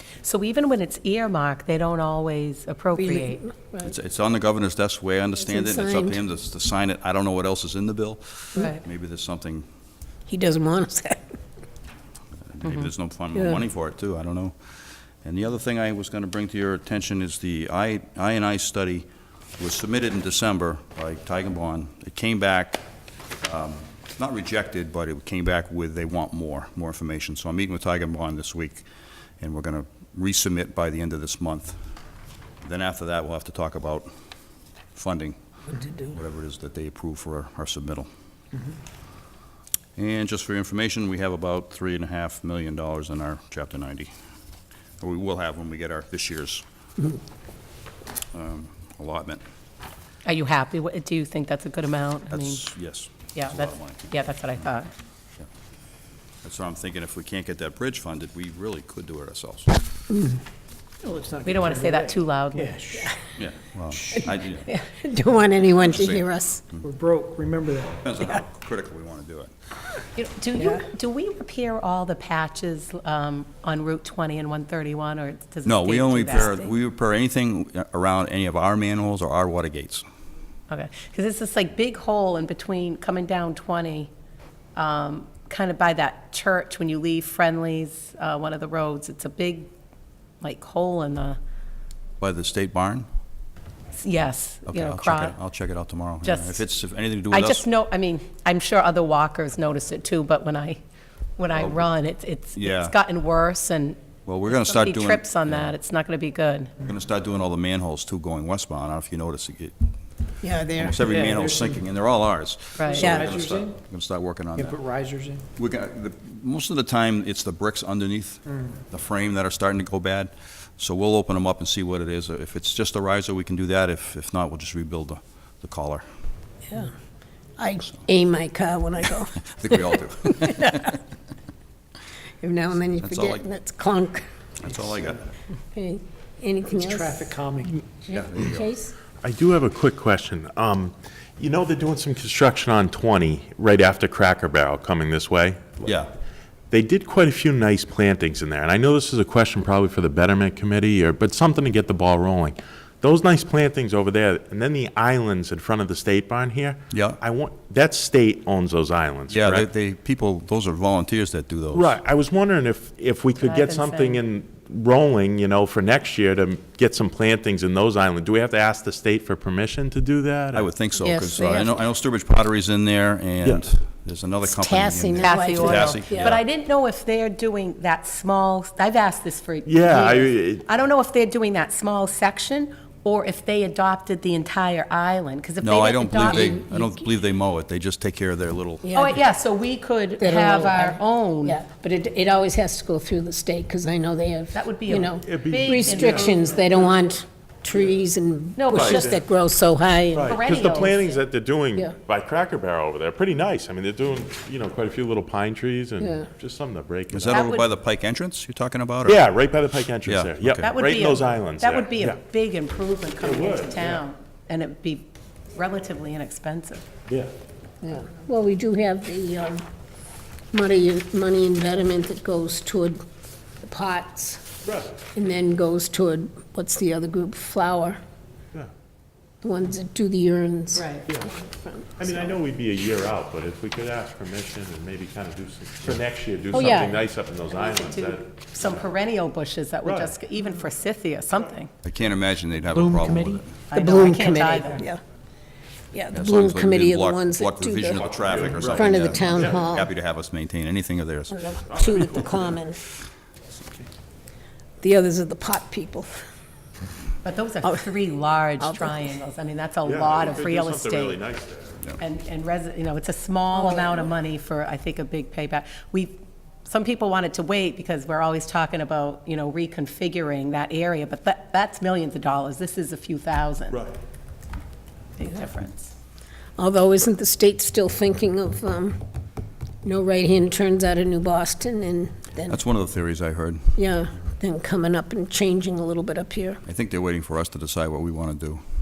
So even when it's earmarked, they don't always appropriate. It's, it's on the governor's desk, way I understand it, and it's up to signed. him to, to sign it. I don't know what else is in the bill. Right. Maybe there's something, He doesn't want us that. maybe there's no fund Yeah. money for it, too, I don't know. And the other thing I was gonna bring to your attention is the I, I and I study was submitted in December by Bond. It came back, um, not rejected, but it came back with, they want more, more information. So I'm meeting with Bond this week, and we're gonna resubmit by the end of this month. Then after that, we'll have to talk about funding, whatever it is that they approve for our submittal. And just for your information, we have about three and a half million dollars in our Chapter 90. Or we will have when we get our, this year's Mm-hmm. um, allotment. Are you happy? with- Do you think that's a good amount? I mean, That's, yes. yeah, it's a lot that's, of money. yeah, that's what I thought. That's what I'm thinking, if we can't get that bridge funded, we really could do it ourselves. We don't want to say that too loudly. Yeah, shh, Yeah, well, I, do- Don't want anyone to Interesting. hear us. we're broke, remember that. depends on how critical we want to do it. You know, Do you, do we repair all the patches um, on Route 20 and 131, or does the state No, we only do that? repair, we repair anything uh, around any of our manholes or our water gates. Okay, because it's this like big hole in between coming down 20, um, kind of by that church when you leave Friendly's, uh, one of the roads. It's a big, like, hole in the, By the state barn? yes, you Okay, know, I'll check across. it, I'll check it out tomorrow. Yeah, Just- If it's, if anything to do I with us, just know, I mean, I'm sure other walkers notice it too, but when I, when I Oh. run, it's, it's, Yeah. it's gotten worse and well, we're going to start somebody doing. trips on yeah. that, it's not gonna be good. We're gonna start doing all the manholes too going westbound, I don't know if you noticed, it- Yeah, there. almost every Yeah, manhole's there's some- sinking, and they're all ours. Right. So we're Yeah. gonna Risers start- in? We're gonna start working on You put that. risers in? We're gonna, the, most of the time, it's the bricks underneath the frame that are starting to go bad, so we'll open them up and see what it is. If it's just a riser, we can do that, if, if not, we'll just rebuild the, the collar. Yeah. I aim my car when I go. I think we all do. Every now and then you That's all forget, I- and that's clunk. That's all I got. Okay, Anything else? Traffic calming. Yeah, there you go. Chase? I do have a quick question. Um, You know, they're doing some construction on 20, right after Cracker Barrel, coming this way? Yeah. They did quite a few nice plantings in there, and I know this is a question probably for the Betterment Committee, or, but something to get the ball rolling. Those nice plantings over there, and then the islands in front of the state barn here? Yeah. I want, that state owns those islands, Yeah, they, correct? they, people, those are volunteers that do those. Right, I was wondering if, if we could I've get been something in rolling, you know, for next year to get some plantings in those islands. Do we have to ask the state for permission to do that? I would think so, Yes, because they I have know, I know Sturbridge Pottery's in there, and Yeah. there's another It's company Tassie in there. now. Kathy Kathy Oil. Kathy, yeah. But I didn't know if they're doing that small, I've asked this for years. Yeah, I- I don't know if they're doing that small section or if they adopted the entire island, because if they No, I didn't don't adopt. believe they, I don't believe they mow it, they just take care of their little, Oh, yeah, so we could They don't have know. our own. Yeah, but it, it always has to go through the state, because I know they have, That would be you a know, It'd be- big restrictions. They don't want trees and No, but bushes just- that grow so high. and- Because the perennials. plantings that they're doing Yeah. by Cracker Barrel over there, are pretty nice. I mean, they're doing, you know, quite a few little pine trees Yeah. and just something to break is it that up. That over would- by the Pike entrance you're talking about? or- Yeah, right by the Pike entrance Yeah, there. okay. Yep, That would right be in a- those islands That there. would be a Yeah, big improvement coming would, into yeah. town, and it'd be relatively inexpensive. Yeah. Yeah. Well, we do have the um, money, money investment that goes toward the pots, Right. and then goes toward, what's the other group, flower? Yeah. The ones that do the urns. Right. I mean, I know we'd be a year out, but if we could ask permission and maybe kind of do some, for next year, do Oh, yeah. something nice up in those We could islands. do that- Some perennial bushes that would Right. just, even for Scythia, something. I can't imagine they'd have a problem with it. I The know, I Bloom can't Committee, either. yeah. Yeah, the As long Bloom as they Committee are didn't the block- ones that do Block the vision of the the, traffic or something. front of the yeah. town hall. Happy to have us maintain anything of theirs. two at the common. The others are the pot people. But those are three large Oh. I'll- triangles. I mean, that's a Yeah, lot we of could do real something really estate. nice there. And, and resi, you know, it's a Oh. small amount of money for, I think, a big payback. We, some people wanted to wait because we're always talking about, you know, reconfiguring that area, but that, that's millions of dollars. This is a few thousand. Right. Big difference. Although, isn't the state still thinking of, um, no right-hand turns out of New Boston, and then, That's one of the theories I heard. yeah, then coming up and changing a little bit up here? I think they're waiting for us to decide what we want to do.